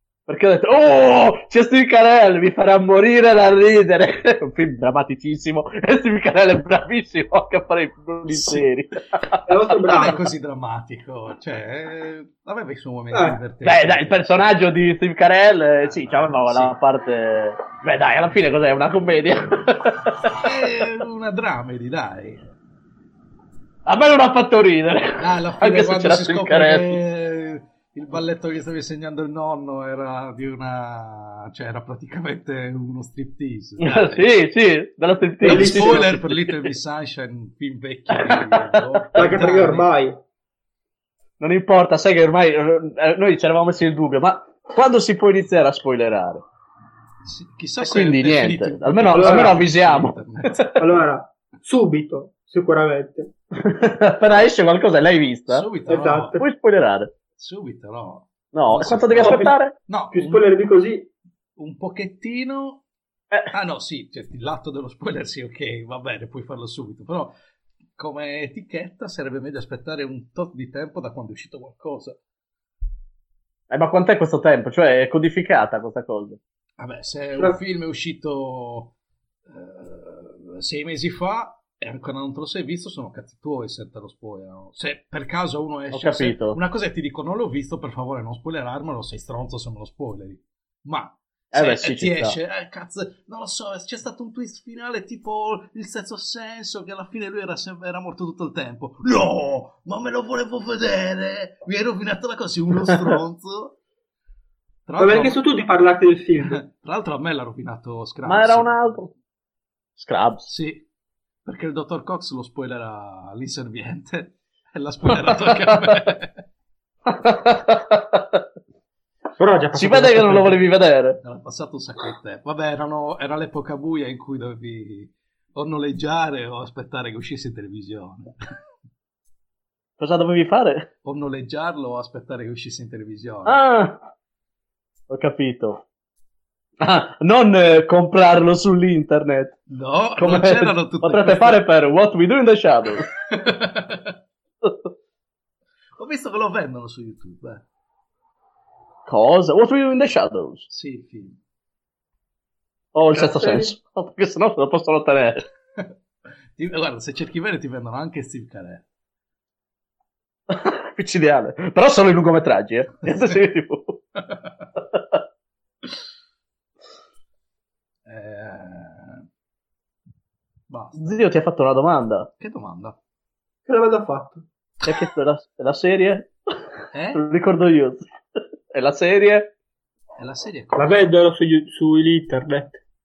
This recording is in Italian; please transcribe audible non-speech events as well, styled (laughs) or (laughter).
perché ho detto, oh, c'è Steve Carell, mi farà morire da ridere. (laughs) È un film drammaticissimo e Steve Carell è bravissimo anche a fare i polizeri. È (laughs) molto Non è bravo. così drammatico, cioè, eh, aveva i suoi momenti Eh. divertenti. Beh, dai, il personaggio di Steve Carell, eh, sì, Ah, c'aveva la sì. parte... Beh, dai, alla fine cos'è? Una (laughs) commedia? È una dramedy, dai. a me non ha fatto ridere. Ah, alla fine Anche se quando c'era si Steve scopre Carell. che il balletto che stava insegnando il nonno era di una... cioè, era praticamente uno striptease. dai. (laughs) Ah, sì, sì, della Quindi, Bellissimo. spoiler per Little Miss Sunshine, un (laughs) film vecchio. di- Anche perché dai. ormai... Non importa, sai che ormai eh, noi ci eravamo messi il dubbio, ma quando si può iniziare a spoilerare? Ah, Sì, Chissà E se quindi è definito niente, un- almeno- Allora- almeno avvisiamo. su internet. Allora, subito, sicuramente. (laughs) Appena esce qualcosa e l'hai vista, Subito no. Esatto. puoi spoilerare. Subito no. No, e quanto devi No, aspettare? No, Più un, spoiler di così, un pochettino... Eh. Ah no, sì, cioè, il lato dello spoiler sì, ok, va bene, puoi farlo subito, però come etichetta sarebbe meglio aspettare un tot di tempo da quando è uscito qualcosa. Eh, ma quant'è questo tempo? Cioè, è codificata questa cosa. Vabbè, se un Però- film è uscito eh, sei mesi fa e ancora non te lo sei visto, sono cazzi tuoi se te lo spoilerano. Se per caso uno esce... se- capito. Una cosa è ti dico non l'ho visto, per favore non spoilerarmelo, sei stronzo se me lo spoileri. Ma... Eh se beh, sì, ti ci sta. esce, eh, cazzo, non lo so, c'è stato un twist finale tipo il senso senso che alla fine lui era, sem- era morto tutto il tempo. No, ma me lo volevo vedere! Mi hai rovinato la cosa, sei (laughs) uno stronzo. Tra va bene l'altro- che sono tu di parlarti del (laughs) film. tra l'altro a me l'ha rovinato Scrubs. Ma era un altro. Scrubs. Sì, perché il dottor Cox lo spoilerà all'inserviente (laughs) e l'ha spoilerato anche (laughs) a me. Però è già si passato vede che non lo abbastanza volevi vedere. Era passato un sacco di tempo. Vabbè, erano- era l'epoca buia in cui dovevi o noleggiare o aspettare che uscisse (laughs) in televisione. Cosa dovevi fare? O noleggiarlo o aspettare che uscisse in televisione. Ah, ho capito. Ah, non eh, comprarlo sull'internet. no, Come non c'erano tutte potrete queste- fare per What We Do in the Shadow. (laughs) Ho visto che lo vendono su YouTube. Eh. Cosa? What We Do in the Shadows? Sì, il film. (laughs) Oh, il Cazzo, sesto senso. (laughs) No, Perché sennò se lo possono (laughs) tenere. Ti- Guarda, se cerchi bene ti vendono anche Steve Carell. Micidiale. Però solo i lungometraggi, (laughs) eh. Niente serie TV. Eh, basta. Zio ti ha fatto una domanda. Che domanda? Che domanda ha fatto? Ti ha chiesto la, la serie? Eh? Te lo ricordo io. È la serie? È la serie La cosa? vedono su, su (laughs) internet.